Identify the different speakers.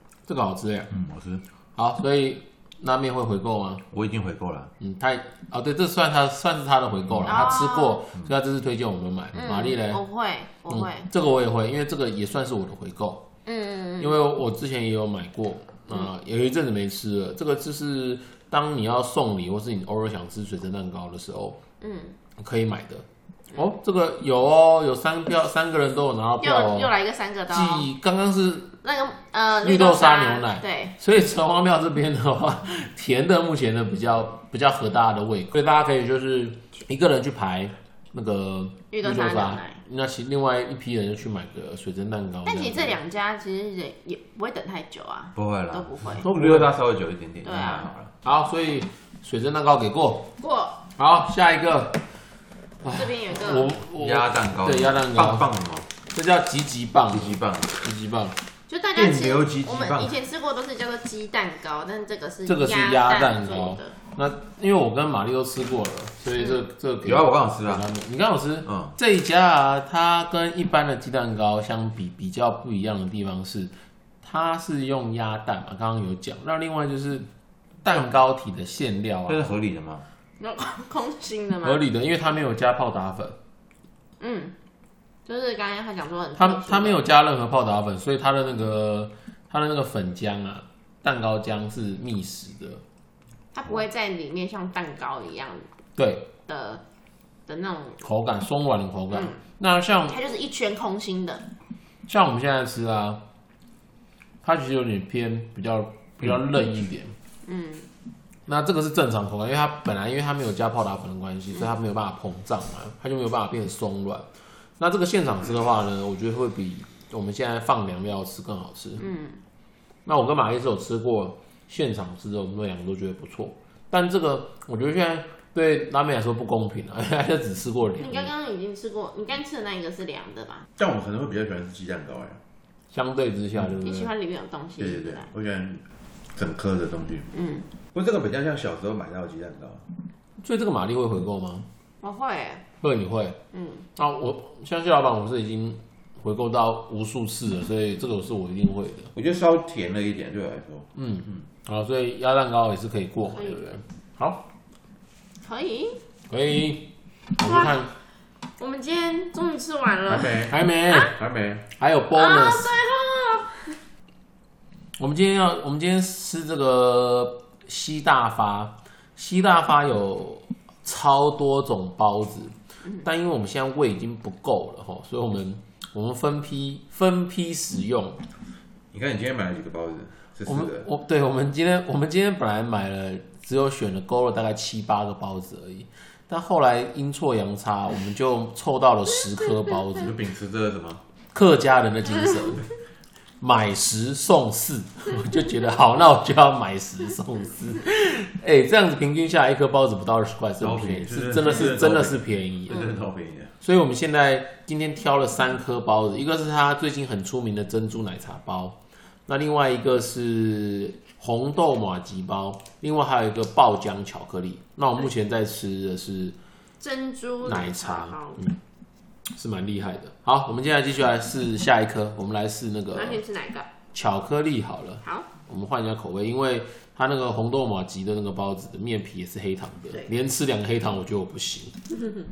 Speaker 1: 这个好吃哎，
Speaker 2: 嗯，我是
Speaker 1: 好，所以拉面会回购吗？
Speaker 2: 我已经回购了，
Speaker 1: 嗯，他哦，对，这算他算是他的回购了，
Speaker 3: 嗯
Speaker 1: 他吃过
Speaker 3: 哦，
Speaker 1: 所以他这次推荐我们买。
Speaker 3: 嗯
Speaker 1: 玛丽嘞，
Speaker 3: 我会，我会，
Speaker 1: 嗯，这个我也会，因为这个也算是我的回购。
Speaker 3: 嗯，
Speaker 1: 因为我之前也有买过，啊、有一阵子没吃了。这个就是当你要送礼，或是你偶尔想吃水蒸蛋糕的时候，
Speaker 3: 嗯，
Speaker 1: 可以买的。哦，这个有哦，有三票，三个人都有拿到
Speaker 3: 又
Speaker 1: 票
Speaker 3: 又
Speaker 1: 哦。
Speaker 3: 来一个三个刀，
Speaker 1: 继刚刚是，
Speaker 3: 那个呃
Speaker 1: 绿豆沙牛奶
Speaker 3: 对，
Speaker 1: 所以城隍庙这边的话，甜的目前呢比较比较合大家的胃口，所以大家可以就是一个人去排那个
Speaker 3: 绿豆
Speaker 1: 豆
Speaker 3: 沙牛
Speaker 1: 沙
Speaker 3: 奶，
Speaker 1: 那其另外一批人就去买个水蒸蛋糕样子。
Speaker 3: 但其实这两家其实也也不会等太久啊，
Speaker 2: 不会
Speaker 3: 都
Speaker 2: 啦，
Speaker 3: 不会
Speaker 2: 我觉得它稍微久一点点，
Speaker 3: 对啊
Speaker 2: 还好了。
Speaker 1: 好，所以水蒸蛋糕给过。
Speaker 3: 过。
Speaker 1: 好，下一个
Speaker 3: 这边有一个
Speaker 1: 我我
Speaker 2: 鸭蛋糕，
Speaker 1: 对鸭蛋糕
Speaker 2: 棒棒什么？
Speaker 1: 这叫吉吉棒
Speaker 2: 鸡，鸡棒，
Speaker 1: 吉吉棒，
Speaker 3: 就大家
Speaker 2: 电
Speaker 3: 吃，
Speaker 2: 流级
Speaker 3: 我
Speaker 2: 鸡棒
Speaker 3: 们以前吃过都是叫做鸡蛋糕，但这个是
Speaker 1: 这个是鸭
Speaker 3: 鸭
Speaker 1: 蛋糕
Speaker 3: 做的，
Speaker 1: 那因为我跟玛丽都吃过了，所以这这个给
Speaker 2: 有啊，我刚好吃
Speaker 1: 给他
Speaker 2: 了。
Speaker 1: 们。你刚好吃，
Speaker 2: 嗯，
Speaker 1: 这一家啊，它跟一般的鸡蛋糕相比，比较不一样的地方是，它是用鸭蛋嘛，刚刚有讲。那另外就是蛋糕体的馅料
Speaker 2: 这是
Speaker 1: 啊，
Speaker 2: 合理的吗？
Speaker 3: 那空空心的吗？
Speaker 2: 嗯
Speaker 1: 合理的，因为它没有加泡打粉。
Speaker 3: 嗯，就是刚刚他讲说很
Speaker 1: 它
Speaker 3: 特殊
Speaker 1: 它
Speaker 3: 的
Speaker 1: 没有加任何泡打粉，所以它的那个它的那个粉浆啊，蛋糕浆是密实的。
Speaker 3: 它不会在里面像蛋糕一样
Speaker 1: 对，
Speaker 3: 的的那种，
Speaker 1: 口感松软的口感。
Speaker 3: 嗯
Speaker 1: 那像
Speaker 3: 它就是一圈空心的，
Speaker 1: 像我们现在吃啊，它其实有点偏比较比较韧一点。
Speaker 3: 嗯，
Speaker 1: 那这个是正常口感，因为它本来因为它没有加泡打粉的关系，
Speaker 3: 嗯
Speaker 1: 所以它没有办法膨胀嘛，它就没有办法变松软。那这个现场吃的话呢，我觉得会比我们现在放凉料吃更好吃。嗯，那我跟马医师有吃过现场吃的，我们都两个都觉得不错。但这个我觉得现在对拉面来说不公平啊， 因为它就只吃过
Speaker 3: 你刚
Speaker 1: 两，
Speaker 3: 刚已经吃过，你刚吃的那一个是凉的吧？
Speaker 2: 但我可能会比较喜欢吃鸡蛋糕哎，
Speaker 1: 相对之下，对不
Speaker 3: 你
Speaker 1: 嗯
Speaker 3: 喜
Speaker 1: 对？
Speaker 3: 欢里面有东西，
Speaker 2: 对对
Speaker 3: 不
Speaker 2: 对，我喜欢整颗的东西。
Speaker 3: 嗯，
Speaker 2: 不过这个比较像小时候买到的鸡蛋糕，
Speaker 1: 所以这个玛丽会回购吗？
Speaker 3: 我会欸、
Speaker 1: 会，你会？
Speaker 3: 嗯，
Speaker 1: 那、啊我像谢老板，我是已经回购到无数次了，所以这个是我一定会的。
Speaker 2: 我觉得稍甜了一点对我来说。
Speaker 1: 嗯嗯，好，所以鸭蛋糕也是可以过嘛，
Speaker 3: 可以
Speaker 1: 对不对？好，
Speaker 3: 可以。
Speaker 1: 可以。我们看
Speaker 3: 我们今天终于吃完了啊
Speaker 2: 还，没，
Speaker 1: 还没，
Speaker 2: 还没，
Speaker 1: 还有 bonus。
Speaker 3: 最后
Speaker 1: 我们今天要，我们今天吃这个西大发，西大发有超多种包子，但因为我们现在胃已经不够了哈，所以我们我们分批分批食用。
Speaker 2: 你看你今天买了几个包子？十
Speaker 1: 我
Speaker 2: 四
Speaker 1: 们
Speaker 2: 个。
Speaker 1: 我对我们今天我们今天本来买了，只有选了勾了大概七八个包子而已，但后来阴错阳差，我们就凑到了十颗包子
Speaker 2: 你，就秉持着什么？
Speaker 1: 客家人的精神， 买十送四， 我就觉得好，那我就要买十送四。哎、这样子平均下来一颗包子不到二十块，是不
Speaker 2: 超
Speaker 1: 便
Speaker 2: 便
Speaker 1: 宜，
Speaker 2: 宜
Speaker 1: 是
Speaker 2: 是
Speaker 1: 真的是
Speaker 2: 是
Speaker 1: 真的是便宜。
Speaker 2: 真的超便宜的。
Speaker 1: 所以我们现在今天挑了三颗包子，一个是它最近很出名的珍珠奶茶包，那另外一个是红豆马吉包，另外还有一个爆浆巧克力。那我目前在吃的是
Speaker 3: 珍珠
Speaker 1: 奶茶
Speaker 3: 茶好，
Speaker 1: 是蛮厉害的。好，我们接下来继续来试下一颗，我们来试那个
Speaker 3: 那先吃哪一个？
Speaker 1: 巧克力好了。
Speaker 3: 好，
Speaker 1: 我们换一下口味，因为它那个红豆马吉的那个包子的面皮也是黑糖的
Speaker 3: 对，
Speaker 1: 连吃两个黑糖我觉得我不行。